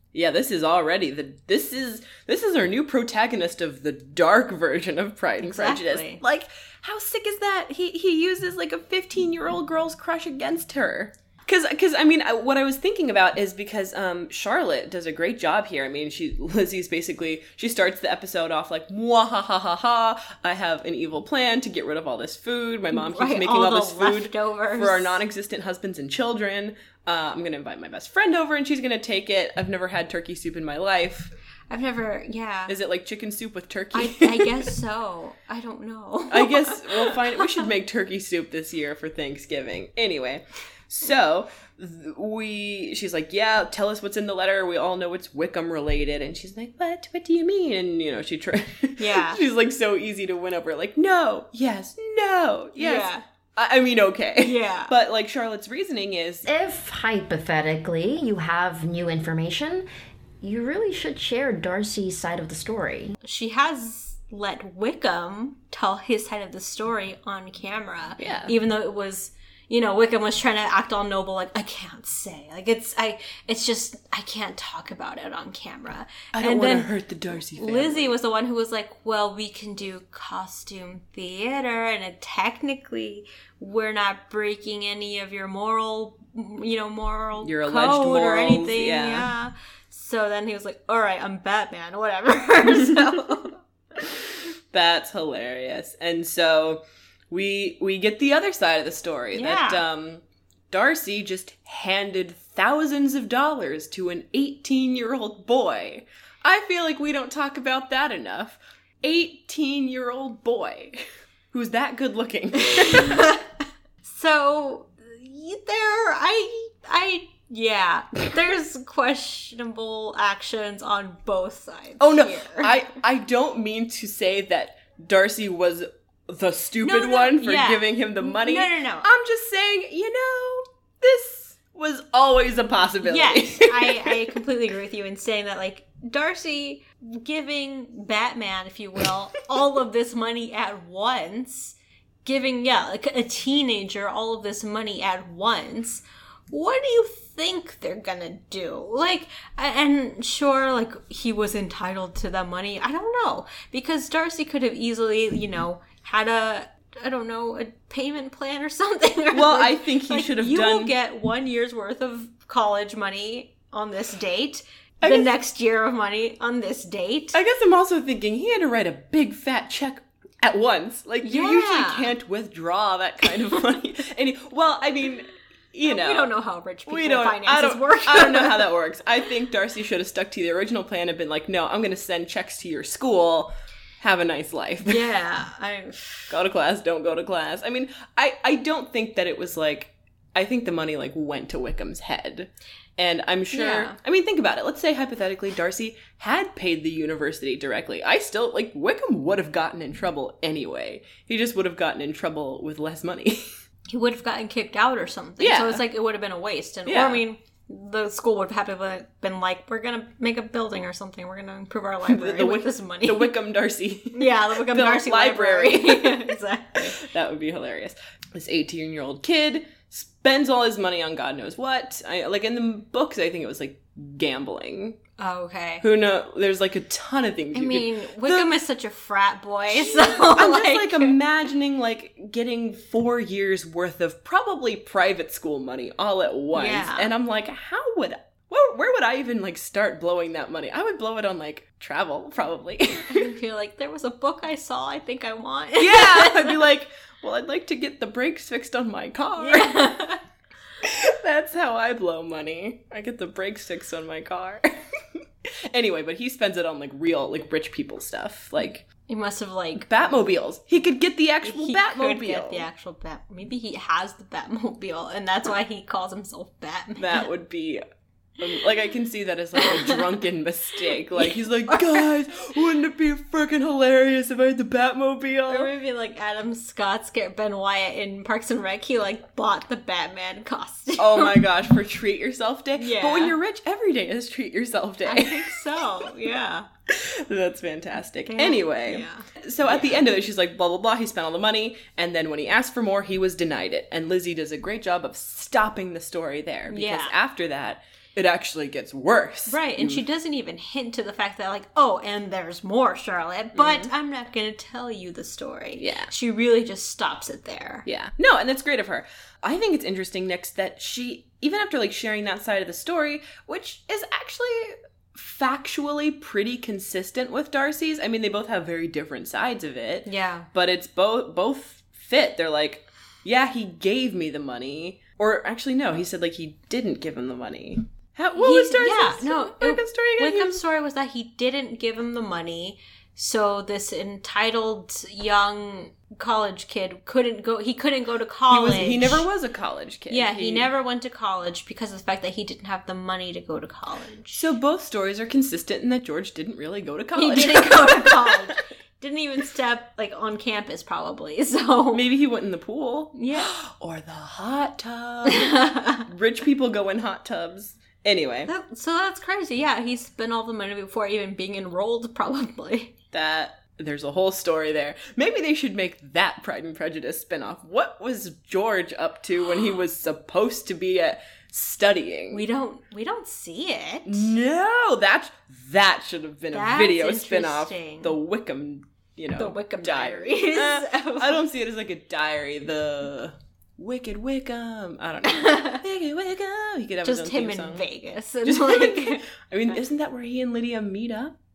Yeah, this is already the this is this is our new protagonist of the dark version of Pride and Prejudice. Like, how sick is that? He he uses like a 15-year-old girl's crush against her. Cuz cuz I mean, I, what I was thinking about is because um Charlotte does a great job here. I mean, she Lizzie's basically she starts the episode off like, "Mwah ha ha ha ha, I have an evil plan to get rid of all this food. My mom keeps Right, making all all, this food leftovers." for our non-existent husbands and children. Uh, I'm gonna invite my best friend over, and she's gonna take it. I've never had turkey soup in my life. I've never, yeah. Is it like chicken soup with turkey? I, I guess so. I don't know. I guess we'll find. We should make turkey soup this year for Thanksgiving. Anyway, so we. She's like, "Yeah, tell us what's in the letter. We all know it's Wickham related." And she's like, "What? What do you mean?" And you know, she try. Yeah. she's like so easy to win over. Like, no, yes, no, yes. Yeah. I, I mean, okay. Yeah. But like Charlotte's reasoning is, If hypothetically you have new information, you really should share Darcy's side of the story. she has let Wickham tell his side of the story on camera. Yeah. Even though it was, you know, Wickham was trying to act all noble, like I can't say, like it's I, it's just I can't talk about it on camera. I don't and want to hurt the Darcy family. Lizzie was the one who was like, "Well, we can do costume theater, and it, technically, we're not breaking any of your moral, you know, moral Your code alleged or anything." yeah. Yeah. So then he was like, "All right, I'm Batman, whatever." so That's hilarious. And so we we get the other side of the story that um Darcy just handed thousands of dollars to an 18-year-old boy. I feel like we don't talk about that enough. 18-year-old boy who's that good looking. so there, I, I. Yeah, there's questionable actions on both sides. oh no. here. I I don't mean to say that Darcy was the stupid No, no, one for yeah. giving him the money. No, no, no. I'm just saying, you know, this was always a possibility. Yes, I, I completely agree with you in saying that, like, Darcy giving Batman, if you will, all of this money at once giving yeah like a teenager all of this money at once what do you think they're gonna do like and sure like he was entitled to the money i don't know because darcy could have easily you know had a i don't know a payment plan or something or Well, like- I think he like, should have you done- will get one year's worth of college money on this date I the guess- next year of money on this date I guess I'm also thinking he had to write a big fat check at once. Like you usually can't withdraw that kind of money. and he- well, I mean, you know, we don't know how rich people we don't. finances I don't. work I don't know how that works. I think Darcy should have stuck to the original plan and been like, "No, I'm going to send checks to your school. Have a nice life. yeah i go to class. Don't go to class." I mean, I I don't think that it was like. I think the money like went to Wickham's head. And I'm sure Yeah. I mean think about it. Let's say hypothetically Darcy had paid the university directly. I still like Wickham would have gotten in trouble anyway. He just would have gotten in trouble with less money. he would have gotten kicked out or something. Yeah. So it's like it would have been a waste. And Yeah. or I mean, the school would have have been like, "We're gonna make a building or something. We're gonna improve our library the with Wick- this money." the Wickham Darcy. yeah, the Wickham Darcy library. Library. exactly. that would be hilarious. This 18 year old kid spends all his money on God knows what. I like in the books. I think it was like gambling. Oh, okay. Who know? There's like a ton of things. I mean, could, Wickham is such a frat boy, so I'm just like imagining like getting four years worth of probably private school money all at once, Yeah. and I'm like, how would where, where would I even like start blowing that money? I would blow it on like travel probably. I feel like there was a book I saw. I think I want. yeah, I'd be like, well, I'd like to get the brakes fixed on my car. Yeah. That's how I blow money. I get the brakes fixed on my car. anyway, but he spends it on like real, like rich people stuff, like he must have like Batmobiles. He could get the actual he Batmobile. could get the actual Bat. Maybe he has the Batmobile, and that's why he calls himself Batman. that would be. Um, like I can see that as like a drunken mistake. Like he's like, guys, wouldn't it be freaking hilarious if I had the Batmobile? Or maybe like Adam Scott scared Ben Wyatt in Parks and Rec. He like bought the Batman costume. Oh my gosh, for treat yourself day. Yeah. But when you're rich, every day is treat yourself Day. I think so. Yeah. That's fantastic. Anyway, Yeah. so at the end of it, she's like, blah, blah, blah. He spent all the money. And then when he asked for more, he was denied it. And Lizzie does a great job of stopping the story there. Because Yeah. after that, it actually gets worse. Right, and mm. she doesn't even hint to the fact that, like, oh, and there's more, Charlotte, but mm-hmm. I'm not going to tell you the story. Yeah. She really just stops it there. Yeah. No, and that's great of her. I think it's interesting next that she, even after like sharing that side of the story, which is actually factually pretty consistent with Darcy's. I mean, they both have very different sides of it. Yeah. but it's both both fit. They're like, yeah, he gave me the money, or actually, no, he said like he didn't give him the money. How, what was He's- Darcy's yeah, no, Wickham's story again? Wickham's story was that he didn't give him the money, so this entitled young college kid couldn't go. He couldn't go to He, college. was, he never was a college kid. Yeah, he, never went to college because of the fact that he didn't have the money to go to college. So both stories are consistent in that George didn't really go to college. He didn't go to college. Didn't even step like on campus, probably. So Maybe he went in the pool. yeah. Or the hot tub. Rich people go in hot tubs. Anyway, That, so that's crazy. Yeah, he spent all the money before even being enrolled, probably. that there's a whole story there. Maybe they should make that Pride and Prejudice spinoff. What was George up to when he was supposed to be at studying? We don't we don't see it. no, that that should have been a video spinoff. The Wickham, you know, The Wickham diary. Diaries. Uh, I don't see it as like a diary. The Wicked Wickham. I don't know. Wicked Wickham. He could have Just him in song. Vegas. And Just like I mean, isn't that where he and Lydia meet up?